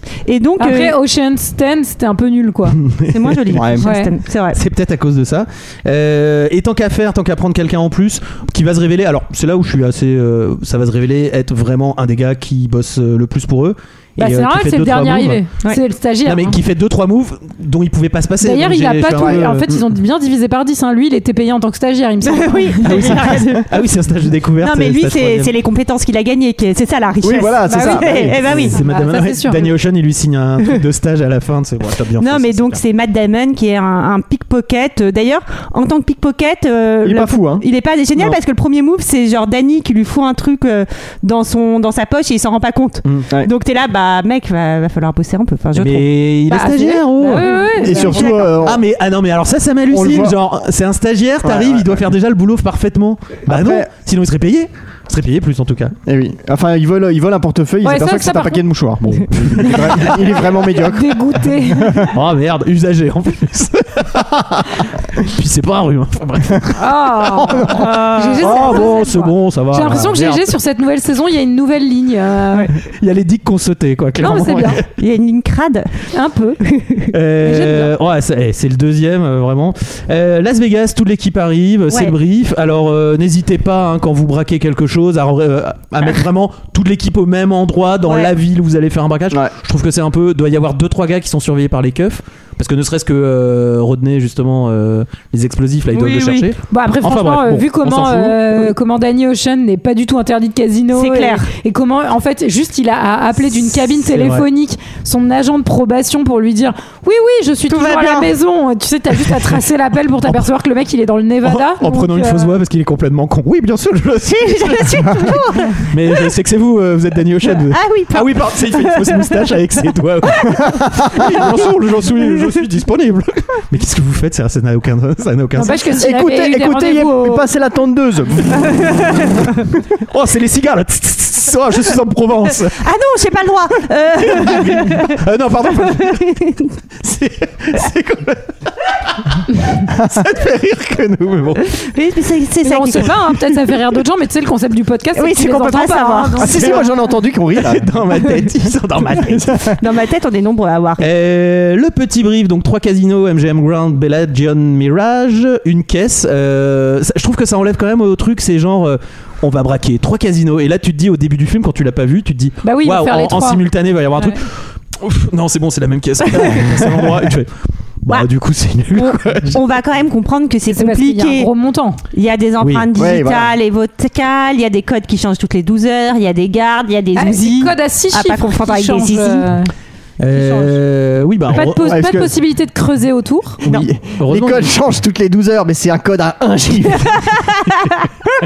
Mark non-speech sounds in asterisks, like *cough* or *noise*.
Et donc, Après euh, Ocean's 10 c'était un peu nul *laughs* quoi. c'est moins joli. Ouais. Justin, C'est vrai. C'est peut-être à cause de ça. Euh, et tant qu'à faire, tant qu'à prendre quelqu'un en plus qui va se révéler. Alors, c'est là où je suis assez. euh, ça va se révéler être vraiment un des gars qui bosse euh, le plus pour eux. Bah, c'est euh, qui normal, fait c'est le deux, trois dernier moves. arrivé. C'est le stagiaire. Non, mais hein. qui fait 2-3 moves dont il pouvait pas se passer. D'ailleurs, Donc, il a j'ai- pas j'ai tout. fait, ouais, En fait, euh, *laughs* ils ont bien divisé par 10. hein. Lui, il était payé en tant que stagiaire, il me semble. *laughs* oui, Ah *laughs* oui, c'est un stage- ah oui, c'est un stage de découverte. Non, mais euh, lui, stage c'est troisième. c'est les compétences qu'il a gagnées. qui est- C'est ça la richesse. Oui, voilà, c'est Bah ça. oui. *laughs* Eh ben oui. C'est Madame Ah, ça, c'est ouais, sûr. Danny Ocean, il lui signe un truc de stage à la fin. C'est bon, t'as bien Non, fait, mais ça, donc c'est c'est Matt Damon qui est un, un pickpocket. Euh, D'ailleurs, en tant que pickpocket, euh, Il est la- pas fou, hein. Il est pas génial Non. parce que le premier move, c'est genre Danny qui lui fout un truc euh, dans son dans sa poche et il s'en rend pas compte. Donc t'es là, bah mec, va, va falloir bosser un peu. Enfin, je Mm. Mais trouve. il est Bah, stagiaire, c'est- oh. Bah, ouais, ouais, bah, Et surtout, je suis d'accord. ah mais ah non mais alors ça ça On le m'hallucine voit. genre c'est un stagiaire t'arrives il doit faire déjà le boulot parfaitement bah non sinon il serait payé il serait payé plus en tout cas Eh oui. Enfin, ils volent, ils volent un portefeuille, ils Ouais, ça, s'aperçoivent que ça, c'est un par paquet de mouchoirs. Bon, *laughs* il, est vra- il est vraiment médiocre. Dégoûté. *laughs* oh merde usagé en plus *laughs* puis c'est pas un rhume hein, enfin, bref. Ah. *laughs* GG, c'est- Ah, bon c'est bon ça va J'ai l'impression que Ah, merde. GG sur cette nouvelle saison, il y a une nouvelle ligne. euh, il y a les dicks qu'on sautait quoi Non, clairement mais c'est bien. *laughs* Il y a une ligne crade. Un peu. Euh, ouais, c'est eh, c'est le deuxième, euh, vraiment. Euh, Las Vegas, toute l'équipe arrive, c'est Ouais. le brief. Alors, euh, n'hésitez pas, hein, quand vous braquez quelque chose, à, euh, *laughs* à mettre vraiment toute l'équipe au même endroit, dans Ouais. la ville où vous allez faire un braquage. Je trouve que c'est un peu. doit y avoir deux trois gars qui sont surveillés par les keufs. Parce que ne serait-ce que euh, Rodney, justement, euh, les explosifs, là, ils doivent Oui, le oui. chercher. Bon, après, Enfin, franchement, bref, euh, bon, vu on s'en comment, fout. euh, comment Danny Ocean n'est pas du tout interdit de casino. C'est et- clair. Et, comment, en fait, juste il a- a appelé d'une cabine C'est vrai. téléphonique son agent de probation pour lui dire Oui, oui, je suis Tout toujours va à la bien. maison. Tu sais, t'as juste à tracer l'appel pour t'apercevoir que le mec, il est dans le Nevada. en Donc, prenant une euh, fausse voix parce qu'il est complètement con. Oui, bien sûr, je le suis. Je suis toujours. *laughs* Mais je sais que c'est vous, euh, vous êtes Danny Ocean. vous. Ah oui, Ah oui, pardon, il fait une *laughs* fausse moustache avec ses doigts. Oui, bien sûr, j'en suis, *laughs* je suis disponible. Mais qu'est-ce que vous faites Ça ça n'a aucun, ça n'a aucun sens. N'empêche que s'il écoutez, avait eu des écoutez, *laughs* il est rendez-vous au- passé la tondeuse. oh, c'est les cigares là. Oh, je suis en Provence. Ah non, j'ai pas le droit. *laughs* Euh, Ah non, pardon. C'est c'est comme. ça te fait rire que nous, mais bon. Oui, mais c'est c'est Mais ça on qui- sait pas, hein, peut-être ça fait rire d'autres gens, mais tu sais, le concept du podcast, c'est Oui, que tu c'est les qu'on peut entends pas savoir. hein, donc, Ah, si, si, moi j'en ai entendu qu'on rit là. *laughs* Dans ma tête, ils sont dans ma *laughs* tête. Dans ma tête, on est nombreux à avoir. Euh, le petit brief, donc trois casinos, MGM Grand, Bellagion, Mirage, une caisse. Euh, ça- je trouve que ça enlève quand même au truc, c'est genre euh, on va braquer trois casinos. Et là tu te dis au début du film quand tu l'as pas vu, tu te dis Bah oui, il va waouh, faire les en, en trois. simultané il va y avoir un truc. Ouf, non c'est bon, c'est la même caisse. *laughs* c'est l'endroit. Et tu fais, bah du coup c'est nul. quoi. On va quand même comprendre que c'est C'est parce qu'il y a un compliqué. gros montant. Il y a des empreintes Oui. Ouais, digitales et vocales, il y a des codes qui changent toutes les 12 heures, il y a des gardes, il y a des Ah, ouzis. c'est code à 6 À pas chiffres. confondre qui avec des change, zizi. euh, Euh, oui bah. Pas de, heure- pos- Ouais, pas parce de Ah, que- possibilité de creuser autour. oui, Les heureusement. codes changent toutes les 12 heures, mais c'est un code à 1 chiffre.